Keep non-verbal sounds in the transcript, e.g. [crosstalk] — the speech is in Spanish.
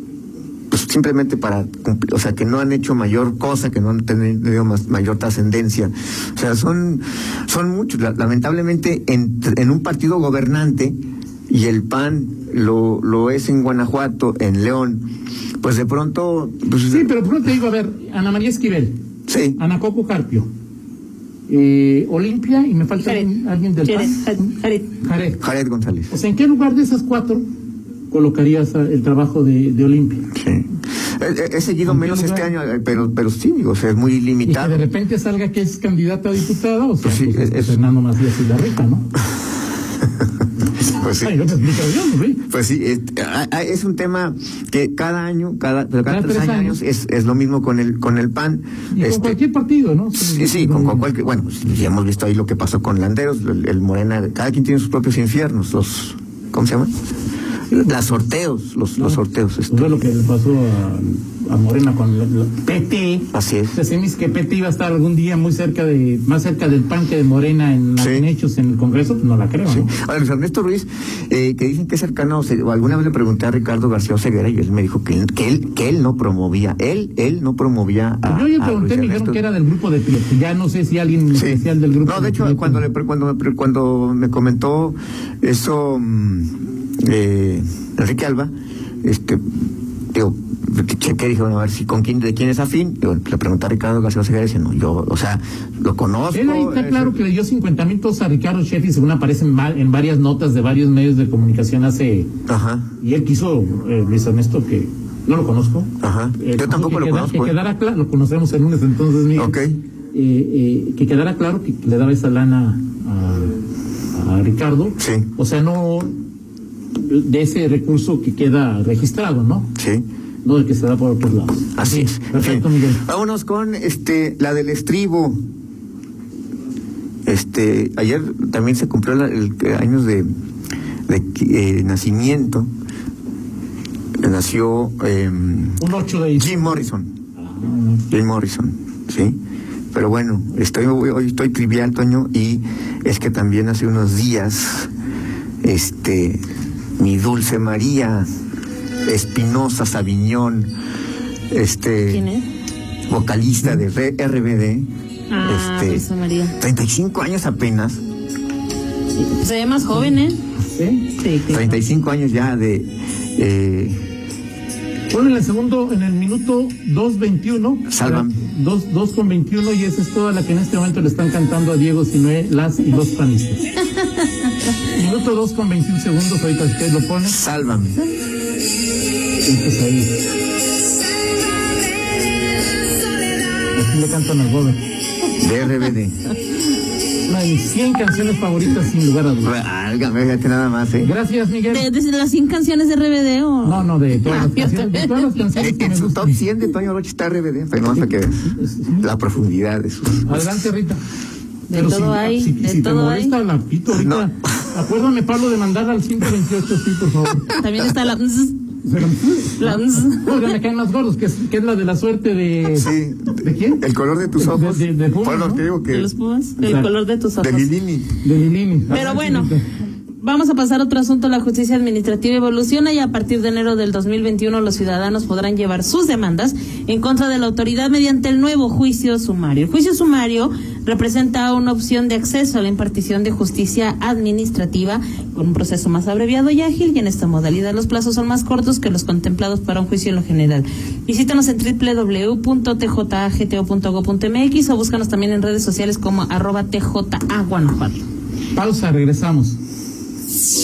pues, simplemente para cumplir, o sea, que no han hecho mayor cosa, que no han tenido más- mayor trascendencia? O sea, son, son muchos. La- Lamentablemente, en, en un partido gobernante, y el PAN lo, lo es en Guanajuato, en León, pues de pronto. pues, Sí, pero pronto te digo, a ver, Ana María Esquivel, sí. Ana Coco Carpio, eh, Olimpia y me falta Jared. alguien, alguien del Jared, PAN. Jared, Jared. Jared. Jared González. O sea, ¿en qué lugar de esas cuatro colocarías a- el trabajo de, de Olimpia? Sí. He, he- he seguido ¿En qué menos este lugar? año, eh, pero, pero sí, digo, o sea, es muy Y que limitado. de repente salga que es candidata a diputada, o sea, Pues sí, pues, es- es- Fernando Macías y la rica, ¿no? [laughs] Pues [laughs] sí. Ay, no te explico yo, ¿no? ¿sí? Pues sí, es, a- a- es un tema que cada año, cada, pero cada tres, años, es, es lo mismo con el con el PAN. Y con Este, cualquier partido, ¿no? sí, sí, con, con cualquier, bueno, pues, ya hemos visto ahí lo que pasó con Landeros, el, el Morena, cada quien tiene sus propios infiernos, los ¿cómo se llaman? Las sorteos, los, los sorteos, Pues este, ve lo que le pasó a, a Morena con la- la- PT. así es. Decimos que PT iba a estar algún día muy cerca de, más cerca del pan que de Morena en, Sí. en hechos en el Congreso, pues no la creo, ¿no? A ver, Luis Ernesto Ruiz, eh, que dicen que es cercano, o se- o alguna vez le pregunté a Ricardo García Oseguera y él me dijo que, que él que él no promovía, él él no promovía a Pues Yo le pregunté, a Ah, Luis me dijeron Ernesto. que era del grupo de Prieto. Ya no sé si alguien en Sí. especial del grupo No, de hecho, Prieto. cuando, le, pre- cuando, me pre- cuando me comentó eso mm, eh, Enrique Alba, este, digo, chequé, dije, bueno, a ver si con quién, de quién es afín. Digo, le pregunté a Ricardo García Segura y dice, no, yo, o sea, lo conozco. Él ahí está es- claro que le dio 50 mil pesos a Ricardo Sheffield, según aparecen en, va- en varias notas de varios medios de comunicación hace... Ajá. Y él quiso, eh, Luis Ernesto, que no lo conozco. Ajá. Eh, Yo tampoco que lo queda- conozco, Que ¿eh? quedara claro, lo conocemos el lunes entonces, Miguel. Ok. Eh, eh, que quedara claro que le daba esa lana a, a Ricardo. Sí. O sea, no de ese recurso que queda registrado, ¿no? Sí. No el que se da por otros lados. Así es. Perfecto, Sí. Miguel. Vámonos con este la del estribo. Este, ayer también se cumplió la- el, eh, años de, de eh, nacimiento. Nació em, Un 8 de Jim Morrison. Ah, Jim Morrison, ¿sí? Pero bueno, estoy, hoy hoy estoy trivial, Toño, y es que también hace unos días, este, mi dulce María Espinosa Sabiñón, este... ¿Quién es? Vocalista de R- RBD. Ah, Este. Dulce María. 35 años apenas, Se ve más joven, ¿eh? ¿sí? Sí, 35 años ya de... eh, Bueno, en el segundo, en el minuto 2.21. Sálvame. 2, 2 con 21 y esa es toda la que en este momento le están cantando a Diego Sinue, las y los panistas. minuto 2 con 21 segundos, ahorita usted lo pone. sálvame. Entonces ahí. Así le cantan al boda. De RBD. [laughs] Una de mis 100 canciones favoritas, sin lugar a dudas. Válgame, fíjate nada más, ¿eh? Gracias, ¿De, Miguel. de las 100 canciones de RBD o...? No, no, de todas [laughs] las canciones. De todas las canciones En, que en me su top gustan. 100 de Toño Rocha está RBD, pero no hasta que veas la profundidad de sus... Adelante, Rita. De todo hay, si, de si todo te molesta, hay. la pito ahorita. No. Acuérdame, Pablo, de mandar al 128, sí, por favor. También está la... [laughs] Pero- la Oigan, me caen más gordos, que es, que es la de la suerte de... Sí. ¿De quién? El color de tus De- ojos. de- de Pumas, Fue lo ¿no? que digo que... de los pumas, el Exacto. color de tus De ojos. Lilini. De Lilini. Pero Adelante, bueno, Rita. vamos a pasar a otro asunto. La justicia administrativa evoluciona y a partir de enero del 2021 los ciudadanos podrán llevar sus demandas en contra de la autoridad mediante el nuevo juicio sumario. El juicio sumario representa una opción de acceso a la impartición de justicia administrativa con un proceso más abreviado y ágil y en esta modalidad los plazos son más cortos que los contemplados para un juicio en lo general. Visítanos en www.tjagto.go.mx o búscanos también en redes sociales como arroba tja Guanajuato. Pausa, regresamos.